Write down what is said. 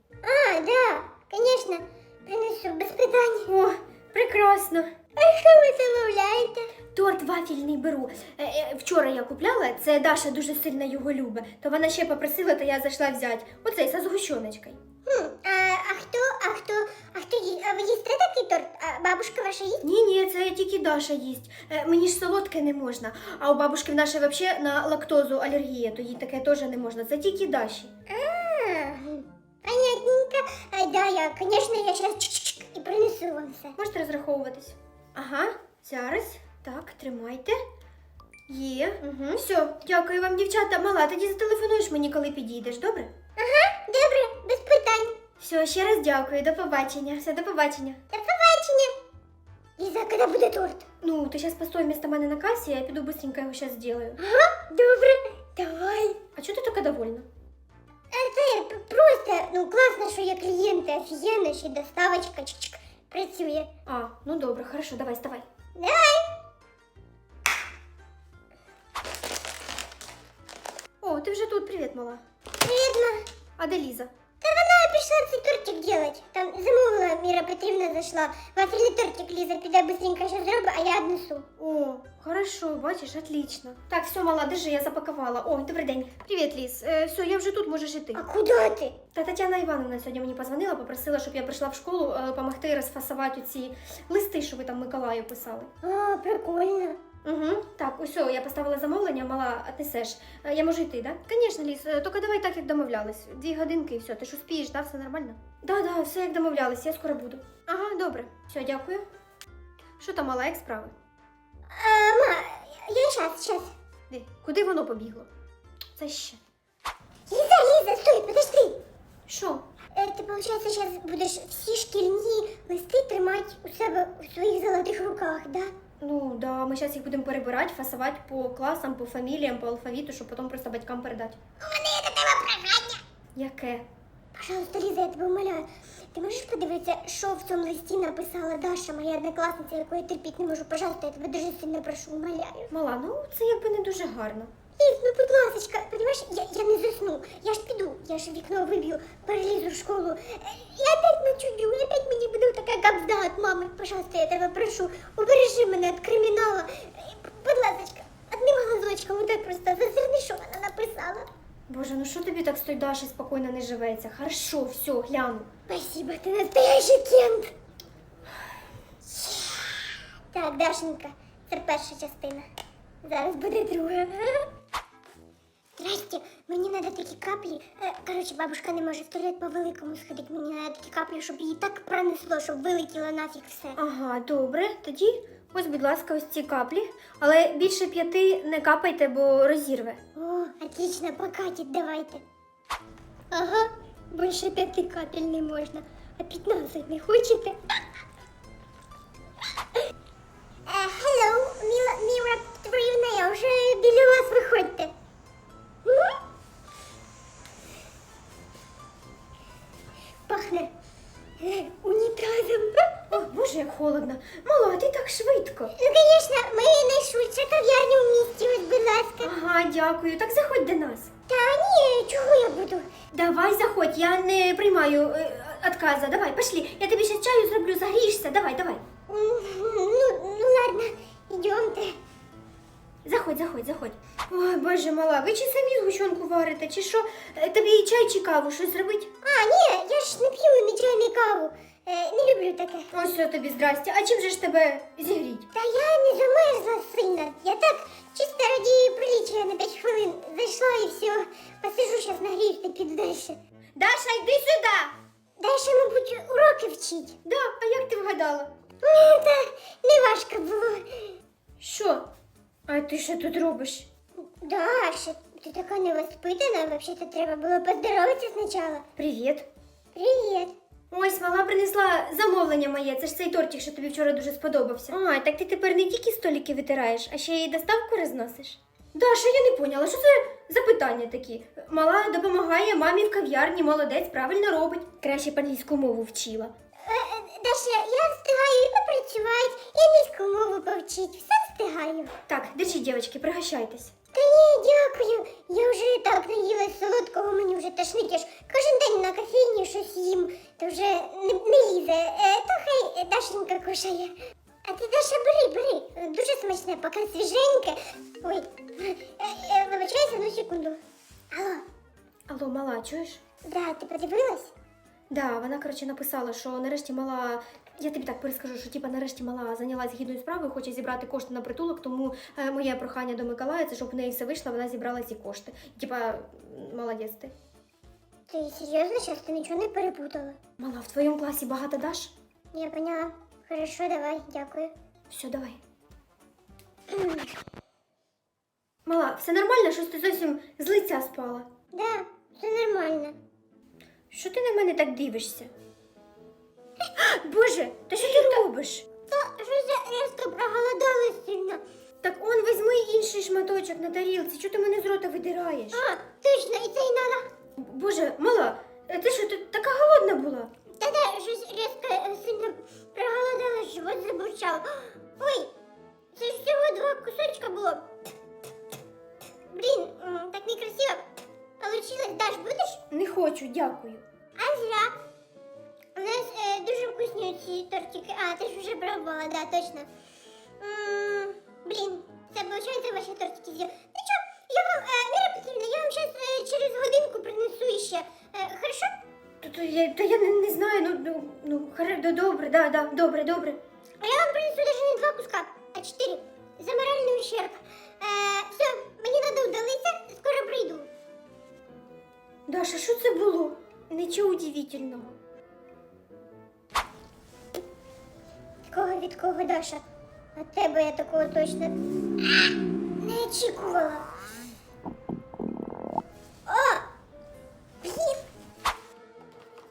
А, да, конечно. Принесу без питань. О, прекрасно. А що ви замовляєте? Торт вафельний беру. Е, е, вчора я купляла, це Даша дуже сильно його любить. То вона ще попросила, то я зайшла взяти. Оцей со згущеночкою. Хм, а, а хто, а хто, а хто ї... А ви їсте такий торт? А бабушка ваша їсть? Ні, ні, це тільки Даша їсть. Е, мені ж солодке не можна. А у бабушки в нашої взагалі на лактозу алергія, то їй таке теж не можна. Це тільки Даші. А, я, конечно, я сейчас чик-чик і принесу вам все. Можете розраховуватись. Ага, зараз. Так, тримайте. Є. Угу. Все, дякую вам, дівчата. Мала, тоді зателефонуєш мені, коли підійдеш, добре? Ага, добре, без питань. Все, ще раз дякую, до побачення. Все, до побачення. До побачення. Ліза, коли буде торт? Ну, ти зараз постой вместо мене на касі, я піду быстренько його зараз зроблю. Ага, добре. Давай. А чого ти така довольна? Ну класно, що є клієнти, офігенно, ще й доставочка чик-чик, працює. А, ну добре, хорошо, давай, вставай. Давай. О, ти вже тут, привіт, мала. Привіт, ма. А де Ліза? Цей тортик делать. Там замовила, Міра Петрівна зайшла. Вафельний тортик Ліза піде быстренько що зробить, а я однесу. О, хорошо, бачиш, отлично. Так, все, мала, держи, я запакувала. О, добрий день. Привіт, Ліз. Е, все, я вже тут, можеш іти. А куди ти? Та Тетяна Івановна сьогодні мені позвонила, попросила, щоб я прийшла в школу е, допомогти розфасувати ці листи, що ви там Миколаю писали. А, прикольно. Угу. Так, усе, я поставила замовлення, мала, отнесеш. Е, Я можу йти, да? Звісно, Ліз, е, тільки давай так, як домовлялись. Дві годинки і все. Ти ж успієш, да? Все нормально? Да, да, все як домовлялись, я скоро буду. Ага, добре. Все, дякую. Що там, мала, як справи? А, ма, я щас, щас. Де? Куди воно побігло? Це ще. Ліза, Ліза, стой, подожди. Що? Е, Ти, виходить, зараз будеш всі шкільні листи тримати у себе у своїх золотих руках, да? Ну, да, ми зараз їх будемо перебирати, фасувати по класам, по фаміліям, по алфавіту, щоб потім просто батькам передати. У мене є до тебе прохання. Яке? Пожалуйста, Ліза, я тебе умоляю. Ти можеш подивитися, що в цьому листі написала Даша, моя однокласниця, яку я терпіти не можу. Пожалуйста, я тебе дуже сильно прошу, умоляю. Мала, ну це якби не дуже гарно. Ліз, ну будь ласочка, понимаешь, я, я не засну. Я ж піду, я ж вікно виб'ю, перелізу в школу. Я опять мені буде така капзда від мами. Пожалуйста, я тебе прошу, убережи мене від криміналу. Е, Будь ласочка, одним глазочком, отак просто зазирни, що вона написала. Боже, ну що тобі так з тою Даші спокійно не живеться? Хорошо, все, гляну. Спасибо, ти настоящий кент. Так, Дашенька, це перша частина. Зараз буде друга. Здрасте, мені треба такі каплі. Е, Коротше, бабушка не може в туалет по великому сходити. Мені треба такі каплі, щоб її так пронесло, щоб вилетіло нафіг все. Ага, добре. Тоді ось, будь ласка, ось ці каплі. Але більше п'яти не капайте, бо розірве. О, отлично, покатить, давайте. Ага, більше п'яти капель не можна. А 15 не хочете? Е, Hello, Міла, Міра Петрівна, я вже біля вас виходьте. Пахне унітазом. Ох, боже, як холодно. Мала, ти так швидко. Ну, звісно, ми найшвидша кав'ярня в місті, будь ласка. Ага, дякую. Так заходь до нас. Та ні, чого я буду? Давай заходь, я не приймаю е, отказа. Давай, пошли. Я тобі ще чаю зроблю, загрієшся. Давай, давай. Ну, ну ладно, йдемте. Заходь, заходь, заходь. Ой, боже, мала, ви чи самі згущенку варите, чи що? Е, Тобі чай чи каву, щось зробить? А, ні, я ж не п'ю ні чай, ні каву. Е, не люблю таке. Ось що тобі здрасте. А чим же ж тебе зігріть? Та я не замерзла сильно. Я так чисто раді приліччя на 5 хвилин зайшла і все. Посижу зараз нагріюсь та піду далі. Даша, йди сюди! Даша, мабуть, уроки вчить. Да, а як ти вгадала? Ні, та не важко було. Що? А ти що тут робиш? Даша, ти така невоспитана, взагалі-то треба було поздороватися спочатку. Привіт. Привіт. Ось мала принесла замовлення моє. Це ж цей тортик, що тобі вчора дуже сподобався. А, так ти тепер не тільки столики витираєш, а ще й доставку розносиш. Даша, я не поняла, що це за питання такі? Мала допомагає мамі в кав'ярні, молодець, правильно робить. Краще б англійську мову вчила. Е, е, Даша, я встигаю і попрацювати, і англійську мову повчити. Все встигаю. Так, держіть, дівчатки, пригощайтесь. Та ні, дякую. Я вже так наїлась солодкого, мені вже тошнить. Я ж кожен день на кофейні щось їм, то вже не, не лізе. Е, то хай Дашенька кушає. А ти Даша бери, бери. Дуже смачне, поки свіженьке. Ой, е, е, вибачайся одну секунду. Алло, Алло, мала, чуєш? да, ти подивилась? Да, вона, коротше, написала, що нарешті мала. Я тобі так перескажу, що типа нарешті мала зайнялась гідною справою, хоче зібрати кошти на притулок, тому е, моє прохання до Миколая, це щоб в неї все вийшло, вона зібрала ці кошти. Типа, молодець ти. Ти серйозно зараз ти нічого не перепутала? Мала, в твоєму класі багато даш? Я поняла. Хорошо, давай, дякую. Все, давай. Мала, все нормально, щось ти зовсім з лиця спала. Да, все нормально. Що ти на мене так дивишся? Боже, та що ти робиш? Та щось я резко проголодалась сильно. Так он візьми інший шматочок на тарілці. Чого ти мене з рота видираєш? А, точно, і це й надо. Боже, мала, е, ти що, ти така голодна була? Та-да, щось різко е, сильно проголодалась, живот забурчав. Ой, це ж всього два кусочка було. Блін, так некрасиво. Горчилась, Даш, будеш? Не хочу, дякую. А зря. У нас е, дуже вкусні ці тортики. А, ти ж вже пробувала, да, точно. М, Блін, це виходить ваші тортики з'їв. Ну Нічого, я вам, е, Віра Петрівна, я вам зараз е, через годинку принесу іще. Е, хорошо? То, то я, то я не, не знаю, ну, ну, ну хар- да, добре, да, да, добре, добре. А я вам принесу даже не два куска, а чотири. За моральний ущерб. Е, все, мені треба удалитися, скоро прийду. Даша, що це було? Нічого удивительного. Такого від кого, Даша? От тебе я такого точно не очікувала. О! Блін!